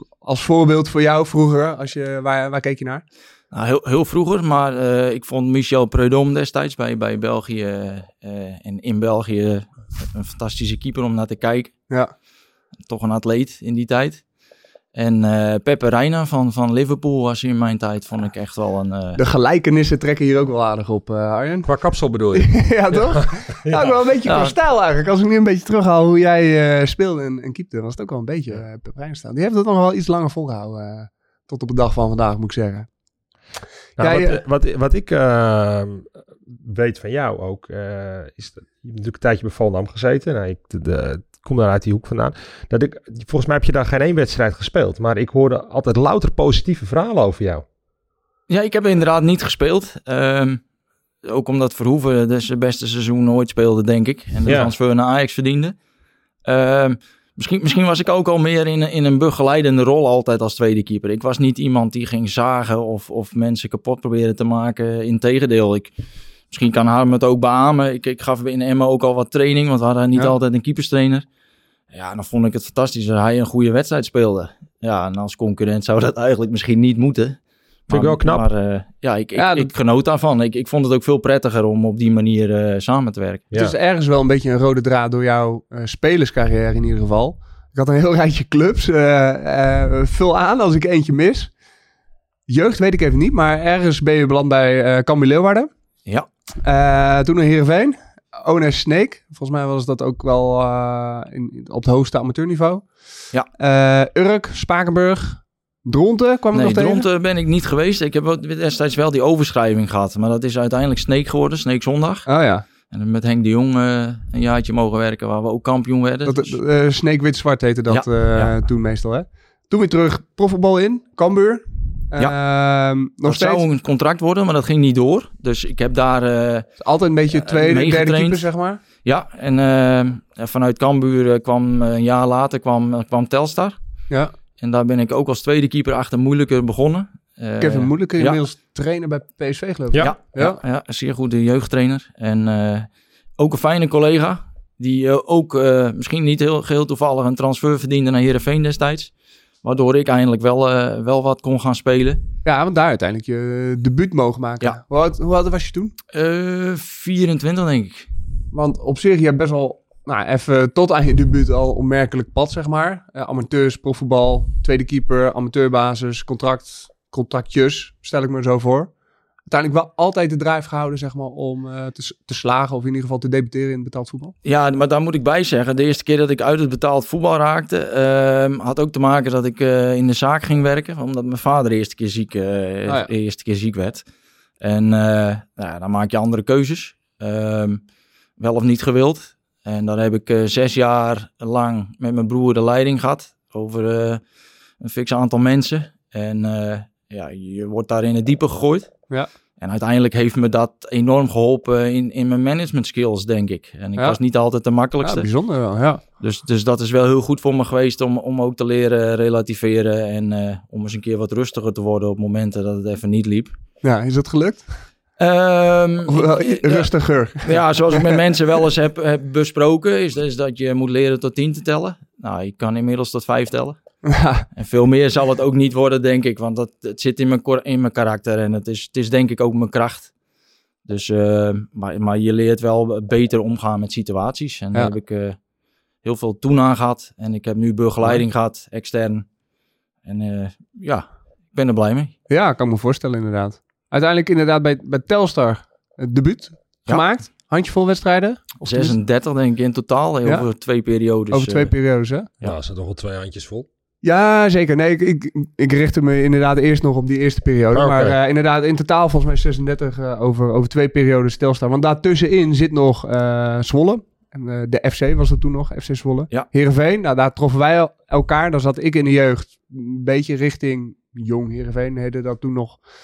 als voorbeeld voor jou vroeger, als je, waar, waar keek je naar? Nou, heel, heel vroeger, maar eh, ik vond Michel Preudom destijds bij, bij België eh, en in België een fantastische keeper om naar te kijken. Ja. Toch een atleet in die tijd. En eh Pepe Reina van, van Liverpool was in mijn tijd, vond ik echt wel een... eh, De gelijkenissen trekken hier ook wel aardig op, eh Arjen. Qua kapsel bedoel je? ja, toch? Ja, ook wel een beetje Ja. qua stijl eigenlijk. Als ik nu een beetje terughaal hoe jij eh, speelde en, en keepte, was het ook wel een beetje uh, Pep Rijnstein. Die heeft het nog wel iets langer volgehouden. eh, tot op de dag van vandaag, moet ik zeggen. Nou, Ja, wat, wat, wat ik eh, weet van jou ook, eh, is dat je natuurlijk een tijdje bij Volendam gezeten. Nou, ik de, kom daar uit die hoek vandaan. Dat ik, volgens mij heb je daar geen één wedstrijd gespeeld, maar ik hoorde altijd louter positieve verhalen over jou. Ja, ik heb inderdaad niet gespeeld. Ehm, ook omdat Verhoeven dus zijn beste seizoen ooit speelde, denk ik. En de Ja. transfer naar Ajax verdiende. Ehm, misschien, misschien was ik ook al meer in, een- in een begeleidende rol altijd als tweede keeper. Ik was niet iemand die ging zagen of, of mensen kapot proberen te maken. Integendeel, ik, misschien kan Harm het ook beamen. Ik, ik gaf in Emma ook al wat training, want we hadden niet Ja. altijd een keeperstrainer. Ja, dan vond ik het fantastisch dat hij een goede wedstrijd speelde. Ja, en als concurrent zou dat eigenlijk misschien niet moeten. Vind ik wel knap. Maar eh, ja, ik, ik, Ja, dat- ik genoot daarvan. Ik, ik vond het ook veel prettiger om op die manier eh, samen te werken. Ja. Het is ergens wel een beetje een rode draad door jouw eh, spelerscarrière in ieder geval. Ik had een heel rijtje clubs. eh, eh, vul aan als ik eentje mis. Jeugd weet ik even niet, maar ergens ben je beland bij eh Cambuur Leeuwarden. Ja, Eh, toen naar Heerenveen. Ones Snake. Volgens mij was dat ook wel eh, in, op het hoogste amateurniveau. Ja. Eh, Urk, Spakenburg, Dronten kwam ik nee, nog tegen. Dronten ben ik niet geweest. Ik heb destijds wel die overschrijving gehad. Maar dat is uiteindelijk Sneek geworden, Sneek Zondag. Oh ja, En met Henk de Jong eh, een jaartje mogen werken, waar we ook kampioen werden. dat, Dus- eh Snake Wit-Zwart heette dat Ja, eh, ja. toen meestal hè. Toen weer terug profvoetbal in, Cambuur. Ja. Ehm, nog dat steeds zou een contract worden, maar dat ging niet door. Dus ik heb daar... eh, altijd een beetje tweede, derde keeper zeg maar. ja, en eh, vanuit Cambuur eh, kwam eh, een jaar later kwam, kwam Telstar. Ja. En daar ben ik ook als tweede keeper achter moeilijker begonnen. Eh, Kevin Moeilijke, ja. inmiddels trainer bij PSV geloof ik. Ja. Ja, Ja. ja. ja, een zeer goede jeugdtrainer. En eh, ook een fijne collega. Die eh, ook eh, misschien niet heel, geheel toevallig een transfer verdiende naar Heerenveen destijds. Waardoor ik eindelijk wel, wel wat kon gaan spelen. Ja, want daar uiteindelijk je debuut mogen maken. Ja. Hoe, oud, hoe oud was je toen? Eh 24 denk ik. Want op zich, je hebt best wel, nou, even tot aan je debuut al onmerkelijk pad, zeg maar. Eh, amateurs, profvoetbal, tweede keeper, amateurbasis, contract, contractjes, stel ik me zo voor. uiteindelijk wel altijd de drive gehouden, zeg maar, om eh, te, slagen of in ieder geval te debuteren in het betaald voetbal? Ja, maar daar moet ik bij zeggen. De eerste keer dat ik uit het betaald voetbal raakte, ehm, had ook te maken dat ik eh, in de zaak ging werken. Omdat mijn vader de eerste keer ziek, ja. de eerste keer ziek werd. En nou dan maak je andere keuzes. Ehm, wel of niet gewild. En dan heb ik eh, zes jaar lang met mijn broer de leiding gehad over eh, een fix aantal mensen. En eh, ja, je wordt daar in het diepe gegooid. Ja. En uiteindelijk heeft me dat enorm geholpen in, in mijn management skills, denk ik. En ik Ja. was niet altijd de Ja, makkelijkste. bijzonder wel, ja. dus, dus dat is wel heel goed voor me geweest om, om ook te leren relativeren. En om eens een keer wat rustiger te worden op momenten dat het even niet liep. Ja, is dat gelukt? Ehm, ja, rustiger? ja, zoals ik met mensen wel eens heb, heb besproken, is, is dat je moet leren tot tien te tellen. Nou, ik kan inmiddels tot vijf tellen. En veel meer zal het ook niet worden, denk ik. Want dat, het zit in mijn, in mijn karakter en het is, het is denk ik ook mijn kracht. Dus, eh, maar, maar je leert wel beter omgaan met situaties. En daar Ja. heb ik eh, heel veel toen aan gehad. En ik heb nu begeleiding gehad, extern. En eh, ja, ik ben er blij mee. ja, kan me voorstellen inderdaad. Uiteindelijk inderdaad bij, bij Telstar het debuut Ja. gemaakt. Handjevol wedstrijden. Of tenminste 36 denk ik in totaal, Ja. over twee periodes. over twee eh, periodes, hè? Ja, dat zijn toch wel twee handjes vol. Ja, zeker. Nee, ik, ik, ik richtte me inderdaad eerst nog op die eerste periode. Oké. Maar eh, inderdaad, in totaal volgens mij 36 eh, over, over twee periodes stilstaan. Want daartussenin zit nog eh Zwolle. En, eh, de FC was er toen nog, FC Zwolle. Ja. Heerenveen, nou daar troffen wij el- elkaar. Dan zat ik in de jeugd een beetje richting jong Heerenveen, heette dat toen nog.